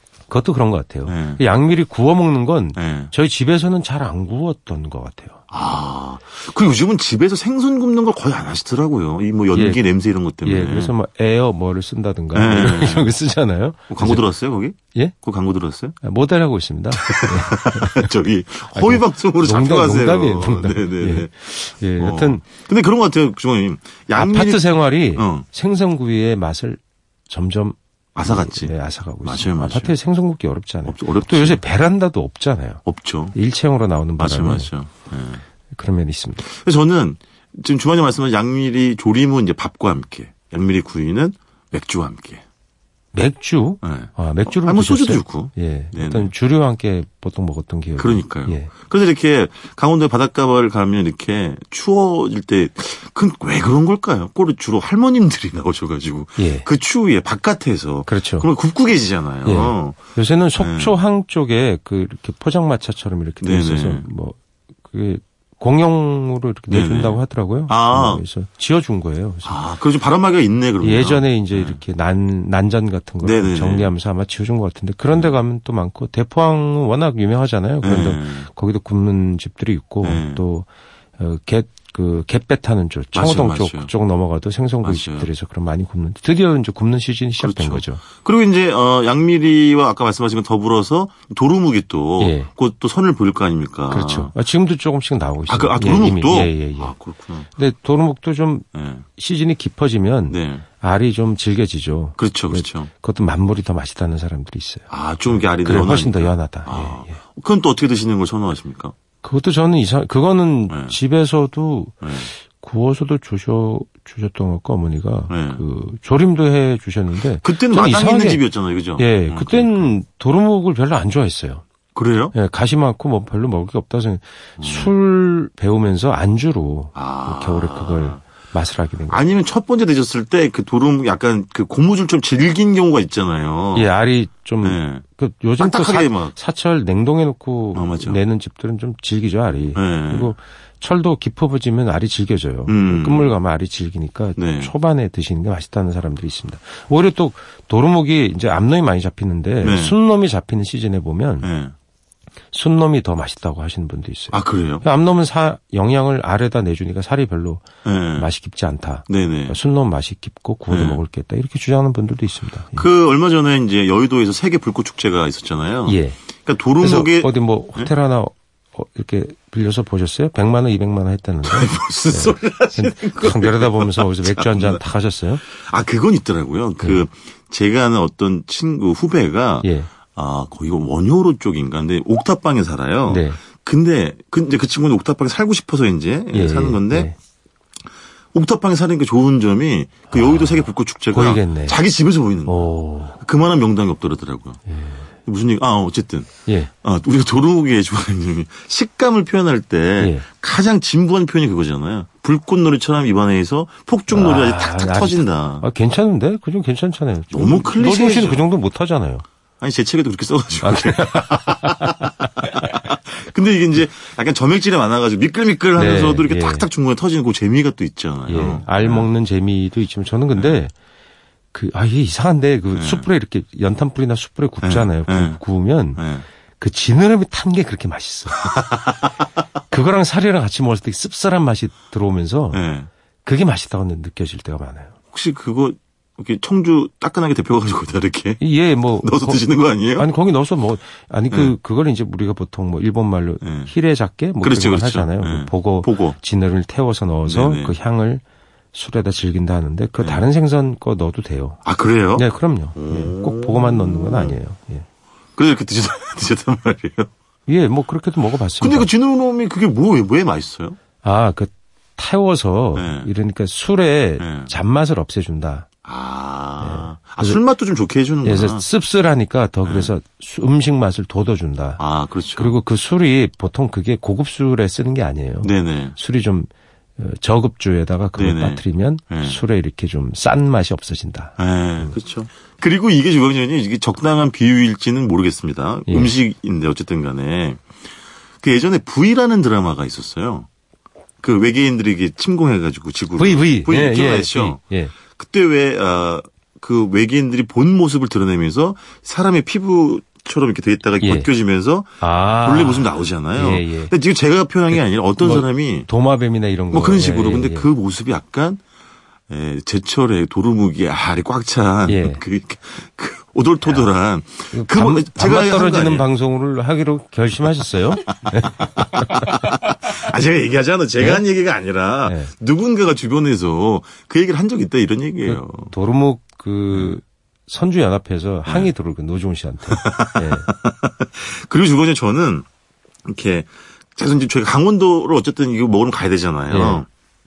그것도 그런 것 같아요. 네. 양미리 구워 먹는 건 예. 저희 집에서는 잘 안 구웠던 것 같아요. 아. 그 요즘은 집에서 생선 굽는 걸 거의 안 하시더라고요. 이 뭐 연기 냄새 이런 것 때문에. 예, 그래서 뭐 에어 뭐를 쓴다든가 네. 이런- 이런 거 쓰잖아요. 뭐 광고 들었어요, 거기? 예? 그 광고 들었어요? 아, 모델하고 있습니다. 저기 허위 방송으로 농담, 잡혀가세요. 농담이에요, 농담. 네, 네, 네. 예, 예, 어. 여튼 근데 그런 것 같아요, 주모님. 양미리 아파트 생활이 어. 생선구이의 맛을 점점 아사같이 네, 아사가고 맞아요, 있어요. 맞아요. 아파트에 생선 굽기 어렵지 않아요. 없, 어렵죠. 또 요새 베란다도 없잖아요. 없죠. 일체형으로 나오는 바람에 맞아요, 맞아요. 예. 그런 면이 있습니다. 그래서 저는 지금 주모님 말씀하신 양미리 조림은 이제 밥과 함께, 양미리 구이는 맥주와 함께. 맥주, 예. 아 맥주를 아니, 뭐 소주도 드셨어요? 좋고. 예, 네네. 어떤 주류와 함께 보통 먹었던 기억이. 그러니까요. 예. 그래서 이렇게 강원도의 바닷가를 가면 이렇게 추워질 때, 그 왜 그런 걸까요? 꼴을 주로 할머님들이 나오셔가지고 예. 그 추위에 바깥에서 그렇죠. 그러면 굽구개지잖아요. 요새는 속초 항 쪽에 그 이렇게 포장마차처럼 이렇게 돼 네. 네네. 있어서 뭐 그게 공용으로 이렇게 네네. 내준다고 하더라고요. 아. 어, 그래서 지어준 거예요. 그래서 아, 그래서 바람막이가 있네 그러면. 예전에 이제 네. 이렇게 난 난전 같은 거 네네네. 정리하면서 아마 지어준 것 같은데 그런데 가면 또 많고 대포항은 워낙 유명하잖아요. 그런데 네. 거기도 굽는 집들이 있고 어, 네. 또갯그 갯배 타는 쪽 맞아요, 청호동 맞아요. 쪽 그쪽 넘어가도 생선구이 맞아요. 집들에서 그럼 많이 굽는데 드디어 이제 굽는 시즌이 시작된 그렇죠. 거죠. 그리고 이제 어, 양미리와 아까 말씀하신 것 더불어서 도루묵이 또 예. 곧 또 선을 보일 거 아닙니까? 그렇죠. 아, 지금도 조금씩 나오고 있어요. 아, 그, 아 예, 도루묵도. 이미. 예, 예, 예. 아, 그렇구나. 근데 도루묵도 좀 예. 시즌이 깊어지면 네. 알이 좀 질겨지죠. 그렇죠, 그렇죠. 그것도 만물이 더 맛있다는 사람들이 있어요. 아, 좀 이게 아리들 네. 그래 훨씬 더 연하다. 아, 예, 예. 그건 또 어떻게 드시는 걸 선호하십니까? 그것도 저는 이상 그거는 네. 집에서도 네. 구워서도 주셔 주셨던 것 같고 어머니가 네. 그 조림도 해 주셨는데 그때는 저는 마당에 이상하게- 있는 집이었잖아요, 그죠? 예, 음, 그땐 도루묵을 별로 안 좋아했어요. 그래요? 예, 가시 많고 뭐 별로 먹을 게 없다 생각. 술 배우면서 음. 안주로 아. 겨울에 그걸 맛을 하게 된 거예요. 아니면 첫 번째 드셨을 때 그 도름 약간 그 고무줄처럼 질긴 경우가 있잖아요. 예, 알이 좀 예. 그 요즘 또 사, 어. 딱딱하게 막. 사철 냉동해 놓고 아, 맞아. 내는 집들은 좀 질기죠 알이. 예. 그리고 철도 깊어지면 알이 질겨져요. 음. 끝물 가면 알이 질기니까 네. 초반에 드시는 게 맛있다는 사람들이 있습니다. 오히려 또 도루묵이 이제 암놈이 많이 잡히는데 네. 순놈이 잡히는 시즌에 보면 예. 순놈이 더 맛있다고 하시는 분도 있어요. 아 그래요? 암놈은 사 영양을 알에다 내주니까 살이 별로 네. 맛이 깊지 않다. 그러니까 네네. 순놈 맛이 깊고 구워도 네. 먹을 게 있다. 이렇게 주장하는 분들도 있습니다. 예. 그 얼마 전에 이제 여의도에서 세계 불꽃 축제가 있었잖아요. 예. 그러니까 그래서 도루묵에 어디 뭐 네? 호텔 하나 어, 이렇게 빌려서 보셨어요? 100만 원, 200만 원 했다는데. 무슨 네. 소리? 딱 내려다보면서 거기서 맥주 한 잔 다 하셨어요? 아 그건 있더라고요. 그 제가 아는 어떤 친구 후배가 네. 예. 아 거기 원효로 쪽인가 근데 옥탑방에 살아요. 네. 근데 그, 이제 그 친구는 옥탑방에 살고 싶어서 이제 예, 사는 건데 예. 아, 옥탑방에 사는 게 좋은 점이 그 여의도 세계 불꽃 축제가 보이겠네. 자기 집에서 보이는 거. 예. 오. 그만한 명당이 없더라고요. 무슨 얘기? 아 어쨌든 예. 아, 우리가 도루묵의 좋아하는 점이 식감을 표현할 때 예. 가장 진부한 표현이 그거잖아요. 불꽃놀이처럼 입안에서 폭죽놀이가 아, 아, 탁탁 아니, 터진다. 아, 괜찮은데? 그 좀 괜찮잖아요. 너무 클리셰죠. 노중 씨는 그 정도 못 하잖아요. 아니 제 책에도 그렇게 써가지고. 근데 이게 이제 약간 점액질이 많아가지고 미끌미끌하면서도 네, 이렇게 예. 딱딱 중간에 터지는 그 재미가 또 있잖아요. 예. 알 먹는 재미도 있지만 저는 예. 근데 그, 아, 이게 이상한데 그 숯불에 이렇게 연탄불이나 숯불에 굽잖아요. 네. 구- 구우면 예. 그 지느러미 탄 게 그렇게 맛있어. 그거랑 사리랑 같이 먹었을 때 씁쓸한 맛이 들어오면서 예. 그게 맛있다고 느껴질 때가 많아요. 혹시 그거 이렇게 청주 따끈하게 데펴가지고 다 이렇게 예, 뭐 넣어서 거- 드시는 거 아니에요? 아니 거기 넣어서 뭐 아니 그 그걸 이제 우리가 보통 뭐 일본 말로 네. 히레 작게 뭐 그렇죠, 그런 걸 그렇죠. 하잖아요. 네. 그 보고 보고. 지느를 태워서 넣어서 네네. 네. 그 향을 술에다 즐긴다 하는데 그 다른 생선 거 넣어도 돼요. 아 그래요? 네, 그럼요. 예, 꼭 보고만 넣는 건 아니에요. 예. 그래서 이렇게 드셨, 드셨단 말이에요. 예, 뭐 그렇게도 먹어봤습니다. 근데 그 진우놈이 그게 뭐왜 왜 맛있어요? 아, 그 태워서 네. 이러니까 술에 네. 잡맛을 없애준다. 아, 아, 술맛도 좀 좋게 예, 해주는구나. 네. 그래서 씁쓸하니까 더 그래서 수- 음식 맛을 돋워준다. 네. 아, 그렇죠. 그리고 그 술이 보통 그게 고급 술에 쓰는 게 아니에요. 네네. 술이 좀 어, 저급주에다가 그걸 네네. 빠뜨리면 네. 술에 이렇게 좀 싼 맛이 없어진다. 예, 그렇죠. 그리고 이게 주방장님 이게 적당한 비유일지는 모르겠습니다. 예. 음식인데 어쨌든 간에 그 예전에 V라는 드라마가 있었어요. 그 외계인들이 이게 침공해가지고 지구를 V V V 예, 예, 기억나시죠? 예, 예. 그때 왜, 아, 그 외계인들이 본 모습을 드러내면서 사람의 피부처럼 이렇게 돼 있다가 예. 벗겨지면서 아 원래 모습 나오잖아요. 예, 예. 근데 지금 제가 표현한 게 아니라 어떤 뭐 사람이 도마뱀이나 이런 거 뭐 그런 예, 식으로 예, 근데 예. 그 모습이 약간 에, 제철에 도루묵이 알이 꽉찬 예. 그, 그 오돌토돌한 그 밤, 뭐- 밤맛 한거 떨어지는 아니에요? 방송을 하기로 결심하셨어요? 아 제가 얘기하지 않아 제가 한 얘기가 아니라 예. 누군가가 주변에서 그 얘기를 한 적 있다 이런 얘기예요. 네. 도루묵 그 선주 연합회에서 항의 들어올 그 노종 씨한테. 예. 그리고 주변에 저는 이렇게 그래서 이제 저희가 강원도를 어쨌든 이거 먹으러 가야 되잖아요.